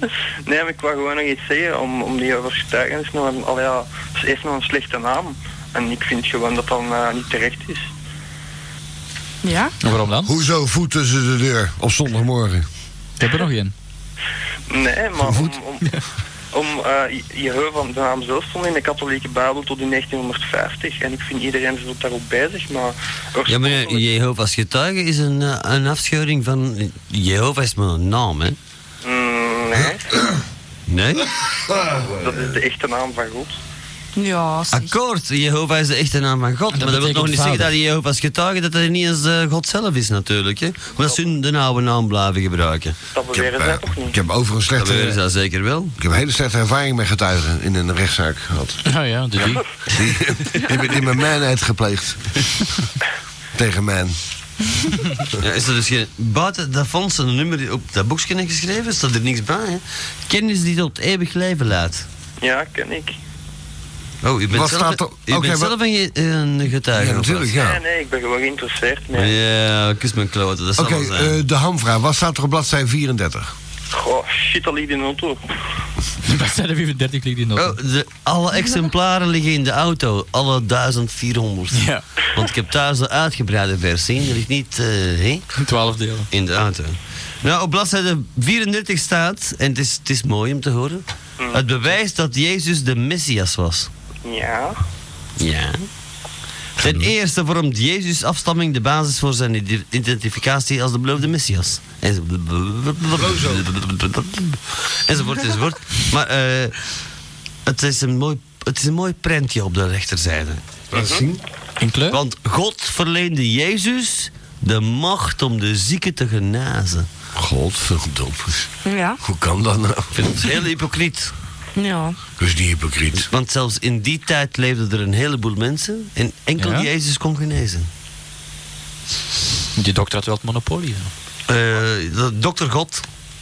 nee, maar ik wou gewoon nog iets zeggen. Om, om die jou als getuige is nog een, al ja, is echt nog een slechte naam. En ik vind gewoon dat dat eh, niet terecht is. Ja? waarom dan? Hoezo voet tussen de deur op zondagmorgen? Ik heb er nog één. Nee, maar om, om, om eh, Jehovah van de naam zelf stond in de katholieke Bijbel tot in 1950. En ik vind iedereen is daarop bezig, maar Ja, meneer, Jehovah's getuige is een, eh, een afscheuring van... Jehovah is mijn naam, hè? mm, nee. Nee? Dat is de echte naam van God. Ja, Akkoord, Jehovah is de echte naam van God. maar dat wil nog betekent niet zeggen dat vader. Jehovah's getuige dat hij niet eens eh, God zelf is, natuurlijk. Hè? Omdat ze hun de oude naam blijven gebruiken. Dat beweren zij toch niet? eh, Ik heb overigens Dat eh, slechte, beweren ze zeker wel. ik heb een hele slechte ervaring met getuigen in een rechtszaak gehad. Oh ja, de die. Die hebben in mijn manheid gepleegd. Tegen man. Ja, is er dus geen, buiten dat fonds een nummer die op dat boekje heeft geschreven, staat er niks bij. Hè? Kennis die tot eeuwig leven leidt. Ja, ken ik. Oh, u bent Wat zelf, staat er- u Oké, bent wat- zelf een, ge- een getuige. of wat? Nee, nee, ik ben gewoon geïnteresseerd. Ja, Nee. kus mijn kloten, dat zal Oké, wel zijn. eh, de hamvraag. Wat staat er op bladzij 34? Goh, shit, dat ligt in de auto. Bij 35 ligt die nog. Oh, de, alle exemplaren liggen in de auto, alle 1400. Ja. Want ik heb thuis de uitgebreide versie, die ligt niet... eh, hè? 12 delen. In de auto. Nou, op bladzijde 34 staat, en het is, het is mooi om te horen, het bewijs dat Jezus de Messias was. Ja. Ja. Ten eerste vormt Jezus' afstamming de basis voor zijn ide- identificatie als de beloofde Messias. En zo- Enzovoort, enzovoort. Maar eh, het, is een mooi, het is een mooi prentje op de rechterzijde. Mhm. zien. In kleur? Want God verleende Jezus de macht om de zieken te genazen. Godverdomme. Ja. Hoe kan dat nou? Ik vind het heel hypocriet. Ja. Dus die hypocriet. Want zelfs in die tijd leefden er een heleboel mensen en enkel Ja? Jezus kon genezen. Die dokter had wel het monopolie. ja. Eh, dokter God.